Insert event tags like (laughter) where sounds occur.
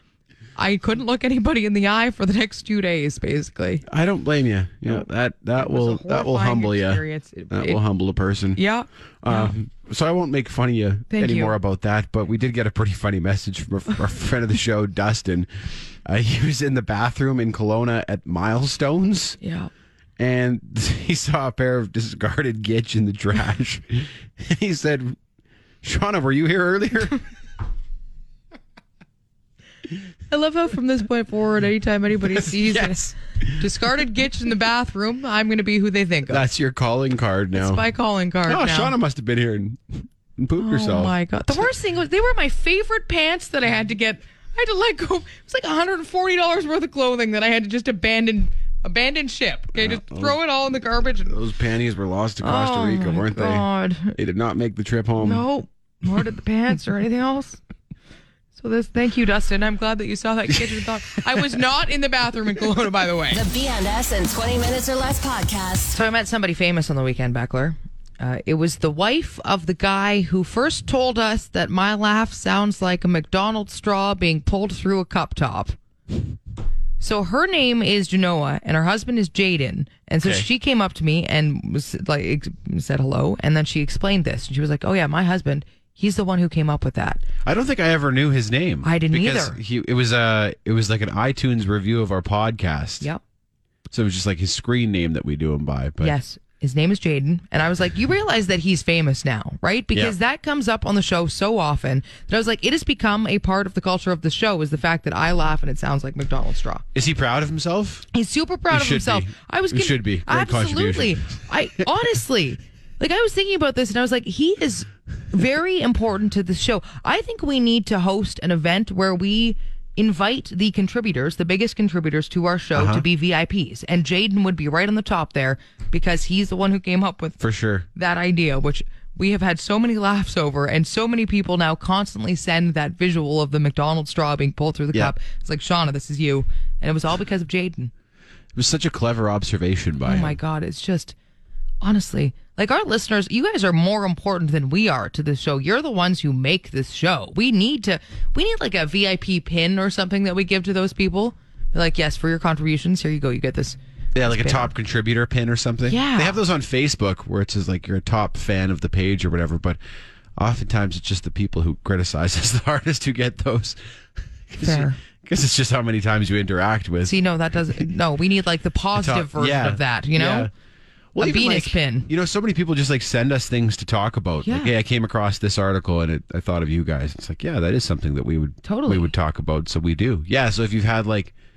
I couldn't look anybody in the eye for the next two days, basically. I don't blame you. Yeah, that that will a that will horrifying humble you. experience. It- that it- will humble a person. Yeah. Um, so I won't make fun of you Thank anymore you. about that. But we did get a pretty funny message from (laughs) a, our friend of the show, Dustin. Uh, he was in the bathroom in Kelowna at Milestones, Yeah. and (laughs) he saw a pair of discarded gitch in the trash. (laughs) he said, "Shauna, were you here (laughs) earlier?" I love how from this point forward, anytime anybody sees a discarded gitch in the bathroom, I'm going to be who they think of. That's your calling card now. It's my calling card. oh, now. Shauna must have been here and, and pooped herself. Oh my god! The worst thing was they were my favorite pants that I had to get. I had to let go. It was like 140 dollars worth of clothing that I had to just abandon, abandon ship. Okay, just throw it all in the garbage. And, Those panties were lost to Costa oh Rica, my weren't god. they? They did not make the trip home. No, nor did the pants or anything else. So this, thank you, Dustin. I'm glad that you saw that kitchen thought. I was not in the bathroom in Kelowna, by the way. The BNS in 20 Minutes or Less podcast. So I met somebody famous on the weekend, Beckler. Uh, it was the wife of the guy who first told us that my laugh sounds like a McDonald's straw being pulled through a cup top. So her name is Genoa and her husband is Jaden. And so Okay. she came up to me and was like ex- said hello and then she explained this. And she was like, "Oh yeah, my husband, he's the one who came up with that." I don't think I ever knew his name. I didn't because either. He, it was a it was like an iTunes review of our podcast. Yep. So it was just like his screen name that we do him by. But Yes. His name is Jaden. And I was like, you realize that he's famous now, right? Because Yeah. that comes up on the show so often that I was like, it has become a part of the culture of the show is the fact that I laugh and it sounds like McDonald's straw. is he proud of himself? He's super proud He of should himself. be. I was He should be. Great absolutely. (laughs) I honestly, like I was thinking about this, and I was like, he is very important to the show. I think we need to host an event where we invite the contributors, the biggest contributors to our show, Uh-huh. to be VIPs, and Jaden would be right on the top there because he's the one who came up with For sure. that idea, which. We have had so many laughs over, and so many people now constantly send that visual of the McDonald's straw being pulled through the Yeah. cup. It's like, Shauna, this is you. And it was all because of Jaden. It was such a clever observation by Oh him. my God. It's just, honestly, like our listeners, you guys are more important than we are to this show. You're the ones who make this show. We need to, we need like a VIP pin or something that we give to those people. Be like, yes, for your contributions, here you go. You get this. yeah, like a top contributor pin or something. Yeah. They have those on Facebook where it says like you're a top fan of the page or whatever, but oftentimes it's just the people who criticize (laughs) us the hardest who get those. (laughs) Fair. Because it's just how many times you interact with. See, no, that doesn't, no, we need like (laughs) the Talk- positive version yeah, of that, you know? yeah. Well, A even, Venus pin. You know, so many people just like send us things to talk about. Like, Yeah. hey, I came across this article and it, I thought of you guys. It's like, yeah, that is something that we would Totally. we would talk about. So we do. Yeah. So if you've had like,